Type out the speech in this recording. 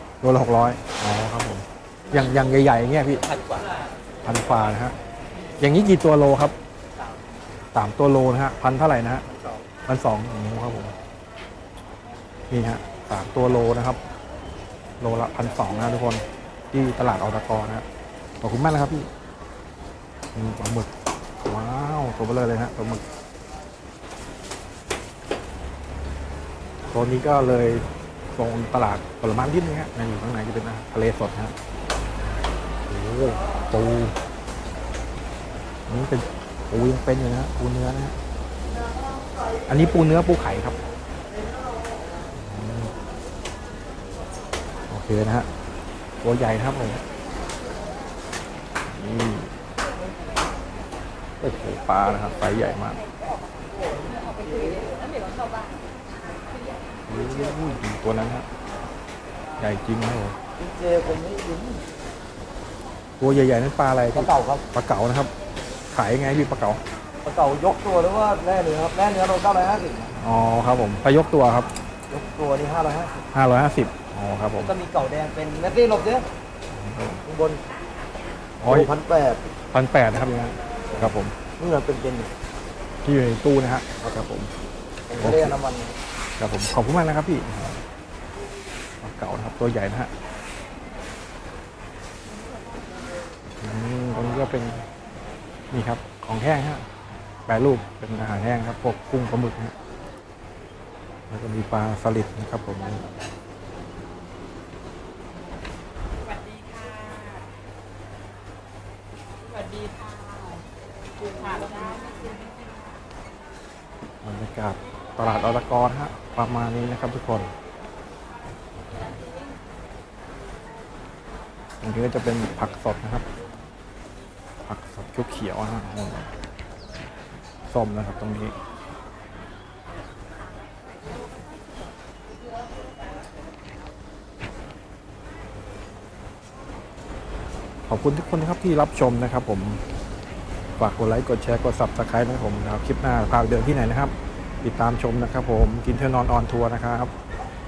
โลละหกร้อยอ๋อครับผม อย่างอย่างใหญ่ๆอย่างเงี้ยพี่พันกว่าพันฟานะฮะอย่างนี้กี่ตัวโลครับสามตัวโลนะฮะพันเท่าไหร่นะฮะสองพันสองโอ้โหครับผมนี่ฮะสามตัวโลนะครับ โลละพันสองนะทุกคนที่ตลาดออตกนะฮะขอบคุณมากนะครับพี่มีปลาหมึกว้าวตัวเบลอเลยฮะปลาหมึกตัวนี้ก็เลยตรงตลาดผลไม้นิดนึงฮะในอยู่ข้างในจะเป็นอาหารทะเลสดนะฮะโอ้ปูนนี้เป็นปูยังเป็นอยู่นะปูเนื้อนะ อันนี้ปูเนื้อปูไข่ครับ โอเคนะฮะตัวใหญ่ครับผมนี่โอ้โหปลานะครับไซส์ใหญ่มากโอ้ตัวนั้นฮะใหญ่จริงครับผมเจผมไม่ยิน ตัวใหญ่ๆนั้นปลาอะไรปลาเก่าครับปลาเก๋านะครับ ขายยังไงพี่ปลาเก๋าปลาเก่ายกตัวหรือว่าแร่เนื้อครับแร่เนื้อเราเก้าร้อยห้าสิบอ๋อครับผมปลายกตัวครับ ยกตัวนี่ห้าร้อยห้าสิบห้าร้อยห้าสิบอ๋อครับผมก็มีเก่าแดงเป็นแมตตี้หลบเยอะข้างบนอ๋อพันแปดพันแปดนะครับอย่างนั้นครับผมนี่มันเป็นเป็นที่อยู่ในตู้นะฮะครับผมเป็นเรียกน้ำมันครับผมขอบคุณมากนะครับพี่ปลาเก๋านะครับตัวใหญ่นะฮะอืมตรงนี้ ก็เป็นนี่ครับของแห้งฮะแปรรูปเป็นอาหารแห้งครับพวกกุ้งปลาหมึกนะแล้วก็มีปลาสลิดนะครับผมสวัสดีค่ะ สวัสดีค่ะคุณค่ะแล้บรรยากาศตลาดออตกรฮะประมาณนี้นะครับทุกคนตรงนี้ก็จะเป็นผักสดนะครับ ผักสดเขียวๆนะฮะอืมส้มนะครับตรงนี้ขอบคุณทุกคนนะครับที่รับชมนะครับผม ฝากกดไลค์กดแชร์กด subscribe นะครับผมนะครับคลิปหน้าพาไปเดินที่ไหนนะครับ ติดตามชมนะครับผมกินเที่ยนอนออนทัวร์นะครับ